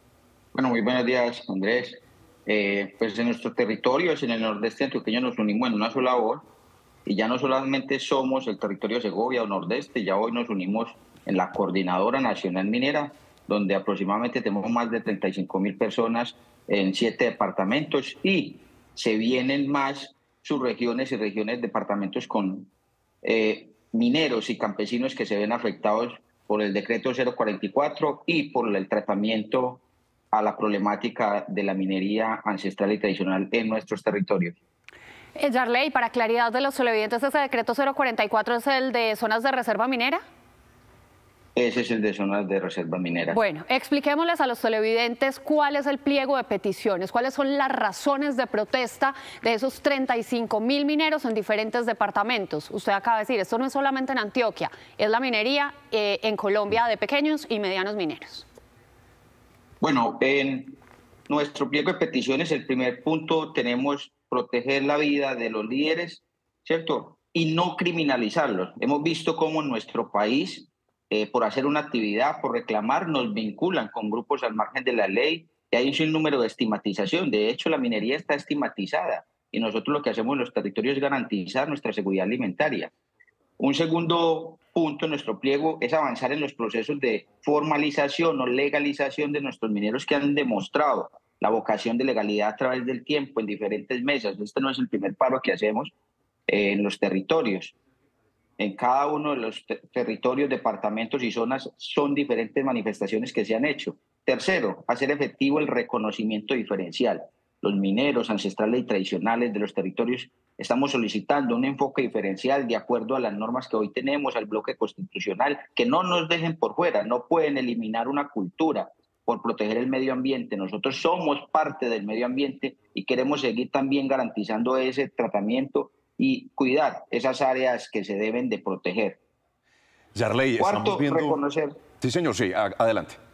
Bueno, muy buenos días, Andrés. Eh, pues en nuestros territorios, en el nordeste antioqueño, nos unimos en una sola voz y ya no solamente somos el territorio de Segovia o nordeste, ya hoy nos unimos en la Coordinadora Nacional Minera, donde aproximadamente tenemos más de 35 mil personas en siete departamentos y se vienen más subregiones y regiones, departamentos con eh, mineros y campesinos que se ven afectados por el decreto 044 y por el tratamiento a la problemática de la minería ancestral y tradicional en nuestros territorios. Eh, Yarley, para claridad de los televidentes, ¿ese decreto 044 es el de zonas de reserva minera? Ese es el de zonas de reserva minera. Bueno, expliquémosles a los televidentes cuál es el pliego de peticiones, cuáles son las razones de protesta de esos 35 mil mineros en diferentes departamentos. Usted acaba de decir, esto no es solamente en Antioquia, es la minería eh, en Colombia de pequeños y medianos mineros. Bueno, en nuestro pliego de peticiones, el primer punto tenemos proteger la vida de los líderes, ¿cierto? Y no criminalizarlos. Hemos visto cómo en nuestro país eh, por hacer una actividad, por reclamar, nos vinculan con grupos al margen de la ley y hay un sinnúmero de estigmatización. De hecho, la minería está estigmatizada y nosotros lo que hacemos en los territorios es garantizar nuestra seguridad alimentaria. Un segundo punto en nuestro pliego es avanzar en los procesos de formalización o legalización de nuestros mineros que han demostrado la vocación de legalidad a través del tiempo en diferentes mesas. Este no es el primer paro que hacemos eh, en los territorios en cada uno de los territorios, departamentos y zonas son diferentes manifestaciones que se han hecho. Tercero, hacer efectivo el reconocimiento diferencial. Los mineros ancestrales y tradicionales de los territorios estamos solicitando un enfoque diferencial de acuerdo a las normas que hoy tenemos, al bloque constitucional, que no nos dejen por fuera, no pueden eliminar una cultura por proteger el medio ambiente. Nosotros somos parte del medio ambiente y queremos seguir también garantizando ese tratamiento y cuidar esas áreas que se deben de proteger. Yarley, Cuarto, reconocer. Sí, señor, sí, adelante.